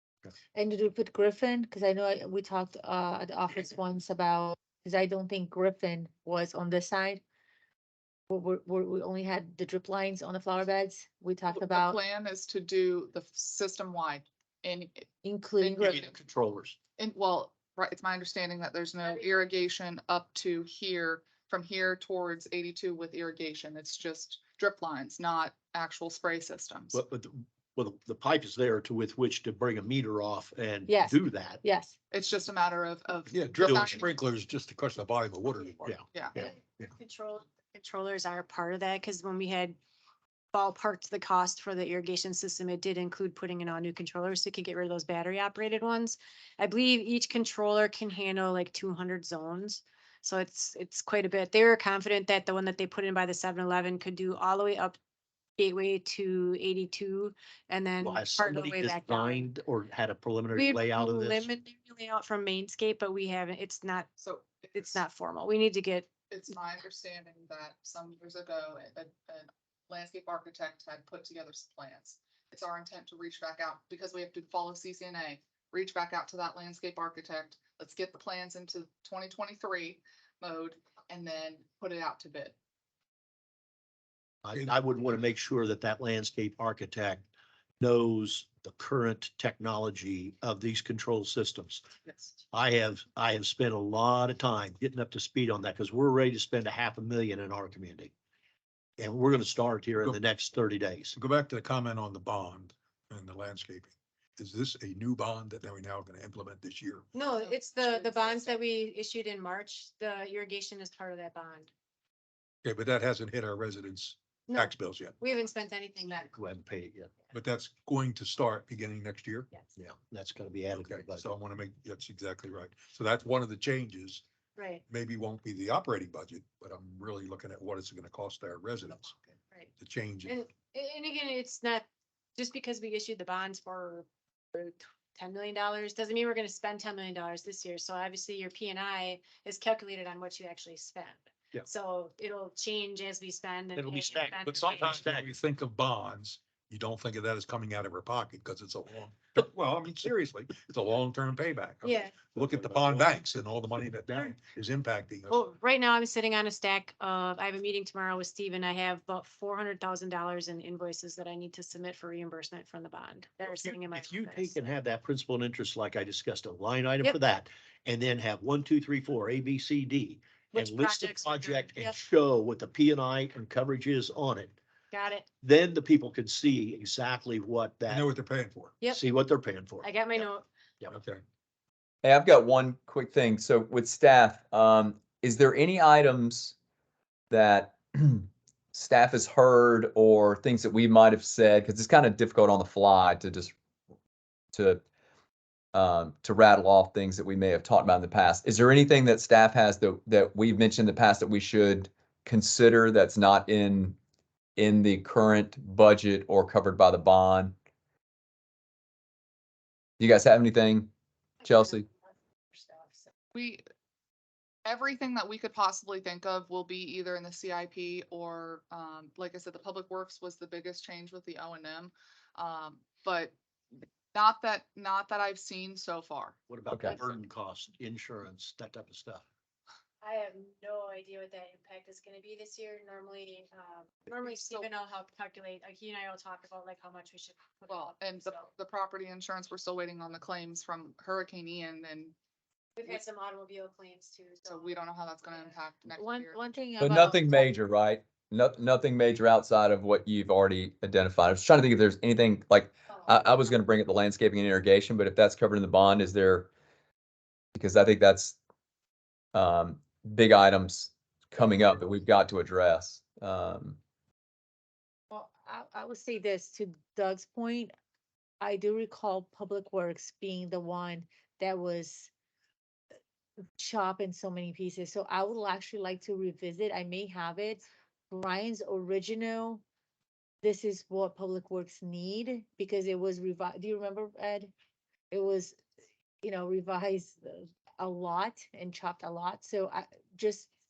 black. And did we put Griffin? Because I know I- we talked uh at the office once about, because I don't think Griffin was on this side. We we we we only had the drip lines on the flower beds. We talked The about Plan is to do the system wide and, including Thank Maybe Griffin. the Controllers. and well, right, it's my understanding that there's no Everything. irrigation up to here. From here towards eighty-two with irrigation, it's just drip lines, not actual spray systems. But, but, the- well, the- the pipe is there to with which to bring a meter off and Yes. do that. Yes, It's just a matter of, of. Yeah, drip Doing- and sprinklers just to crush the volume of water. in the park. Yeah. Yeah, yeah. Control, controllers are part of that, because when we had ballparked the cost for the irrigation system, it did include putting in all new controllers, so we could get rid of those battery operated ones. I believe each controller can handle like two hundred zones, so it's, it's quite a bit. They were confident that the one that they put in by the 7-Eleven could do all the way up gateway to eighty-two, and then Well, has part of the somebody way back down. designed or had a preliminary We had layout of this? preliminary Layout from Mainscape, but we haven't, it's not, So. it's not formal. We need to get it's my understanding that some years ago, a, a- a landscape architect had put together some plans. It's our intent to reach back out, because we have to follow CCNA, reach back out to that landscape architect. Let's get the plans into twenty twenty-three mode and then put it out to bid. I, I would want to make sure that that landscape architect knows the current technology of these control systems. I have, I have spent a lot of time getting up to speed on that because we're ready to spend a half a million in our community. And we're going to start here in the next thirty days. To go back to the comment on the bond and the landscaping, is this a new bond that we now going to implement this year? No, So it's it's the, your the bonds existing. that we issued in March, the irrigation is part of that bond. Okay, but that hasn't hit our residents' No, tax bills yet, we haven't spent anything yet. Go ahead and pay it yet. but that's going to start beginning next year. Yes, Yeah, that's going to be added to Okay, the budget. so I want to make, that's exactly right. So that's one of the changes. right, Maybe won't be the operating budget, but I'm really looking at what it's going to cost our residents right. to change And, it. and again, it's not, just because we issued the bonds for for t- ten million dollars, doesn't mean we're gonna spend ten million dollars this year. So obviously your P and I is calculated on what you actually spend. Yeah. So it'll change as we spend. and It'll be as we stacked, spend But and sometimes spend. when we think of bonds, you don't think of that as coming out of our pocket because it's a long, well, I mean, seriously, it's a long-term payback. I mean, Yeah. Look at the uh, bond banks and all the money that that is impacting us. Well, right now I'm sitting on a stack of, I have a meeting tomorrow with Steve and I have about four hundred thousand dollars in invoices that I need to submit for reimbursement from the bond that are If you- sitting in my If you office. take and have that principal and interest, like I discussed, a line item Yep. for that, and then have one, two, three, four, A, B, C, D, and Which list the projects we're doing. project and Yep. show what the P and I and coverage is on it, Got it. then the people can see exactly what They know that, what they're paying for. Yep. see what they're paying for. I got my Yep. note. Okay. Hey, I've got one quick thing. So with staff, um, is there any items that staff has heard or things that we might have said? Because it's kind of difficult on the fly to just to um, to rattle off things that we may have talked about in the past. Is there anything that staff has that that we've mentioned in the past that we should consider that's not in in the current budget or covered by the bond? You guys have anything? Chelsea. We, everything that we could possibly think of will be either in the CIP or, um, like I said, the Public Works was the biggest change with the O and M. Um, but not that, not that I've seen so far. What about Okay. burden cost, insurance, that type of stuff? I have no idea what that impact is gonna be this year. Normally, um, normally Steve and I'll help calculate, like he and I will talk about like how much we should. put Well, out, and the, so. the property insurance, we're still waiting on the claims from Hurricane Ian and We've had some automobile claims too. so we don't know how that's gonna impact next One, year. one thing. But about- nothing major, right? No, nothing major outside of what you've already identified. I was trying to think if there's anything, like, I, I was gonna bring up the landscaping and irrigation, but if that's covered in the bond, is there? Because I think that's, um, big items coming up that we've got to address. Um, Well, I, I would say this to Doug's point. I do recall Public Works being the one that was uh, chopped in so many pieces. So I would actually like to revisit. I may have it. Brian's original. This is what Public Works need because it was revised. Do you remember, Ed? It was, you know, revised uh, a lot and chopped a lot. So I just